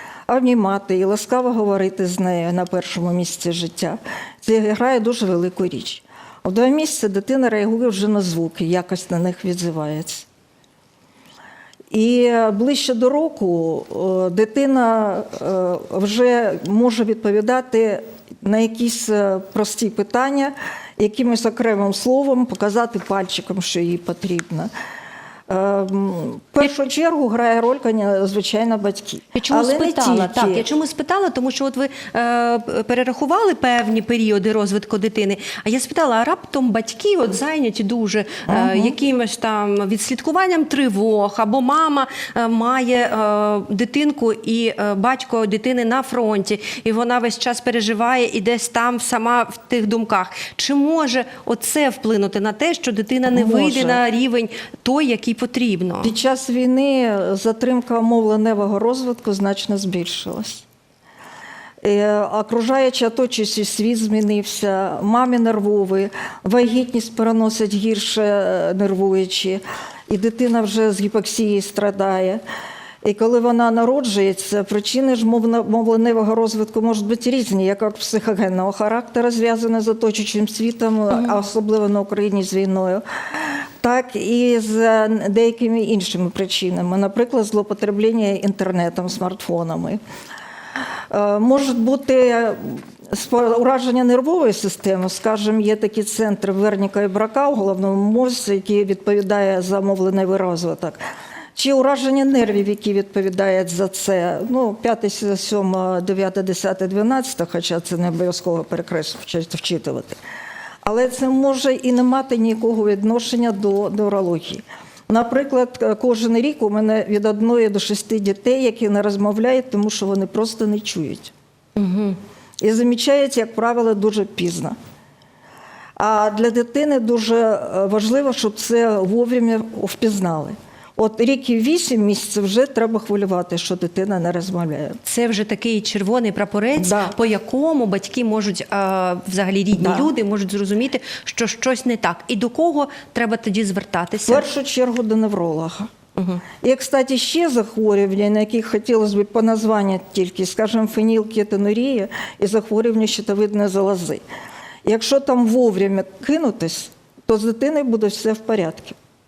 Обнімати і ласкаво говорити з нею на першому місяці життя. Це грає дуже велику річ. У два місяці дитина реагує вже на звуки, якось на них відзивається. І е, ближче до року е, дитина е, вже може відповідати на якісь е, прості питання, якимось окремим словом показати пальчиком, що їй потрібно. Першу чергу грає роль, звичайно, батьків. Я чому Але спитала? Так, я чому спитала, тому що от ви е, перерахували певні періоди розвитку дитини. А я спитала, а раптом батьки от зайняті дуже е, якимось там відслідкуванням тривог, або мама е, має е, дитинку і е, батько дитини на фронті, і вона весь час переживає і десь там сама в тих думках. Чи може оце вплинути на те, що дитина не вийде на рівень той, який потрібно? Під час війни затримка мовленевого розвитку значно збільшилась. Окружаюча Окружаючи оточуючий світ змінився, мамі нервові, вагітність переносить гірше нервуючі, нервуючи, і дитина вже з гіпоксії страдає. І коли вона народжується, причини ж мовленевого розвитку можуть бути різні, як психогенного характеру, зв'язані з оточуючим світом, а особливо на Україні з війною, так і з деякими іншими причинами, наприклад, злоупотреблення інтернетом, смартфонами. Е, Можуть бути Ураження нервової системи, скажімо, є такі центри Верніка і Брака у головному мозці, який відповідає за мовлений розвиток. Чи ураження нервів, які відповідають за це, ну, 5, 7, 9, 10, 12, хоча це не обов'язково перекреслю вчи- вчитувати. Але це може і не мати ніякого відношення до неврології. Наприклад, кожен рік у мене від одної до шести дітей, які не розмовляють, тому що вони просто не чують. Угу. І замічають, як правило, дуже пізно. А для дитини дуже е, важливо, щоб це вовремя впізнали. От рік і вісім місяців вже треба хвилювати, що дитина не розмовляє. Це вже такий червоний прапорець, Да. по якому батьки можуть, а, взагалі рідні Да. люди можуть зрозуміти, що щось не так. І до кого треба тоді В звертатися? першу чергу до невролога. І, кстати, ще захворювання, на яких хотілося б по названню тільки, скажімо, фенілкетонурія і захворювання щитовидної залози. Якщо там вовремя кинутись, то з дитиною буде все в порядку.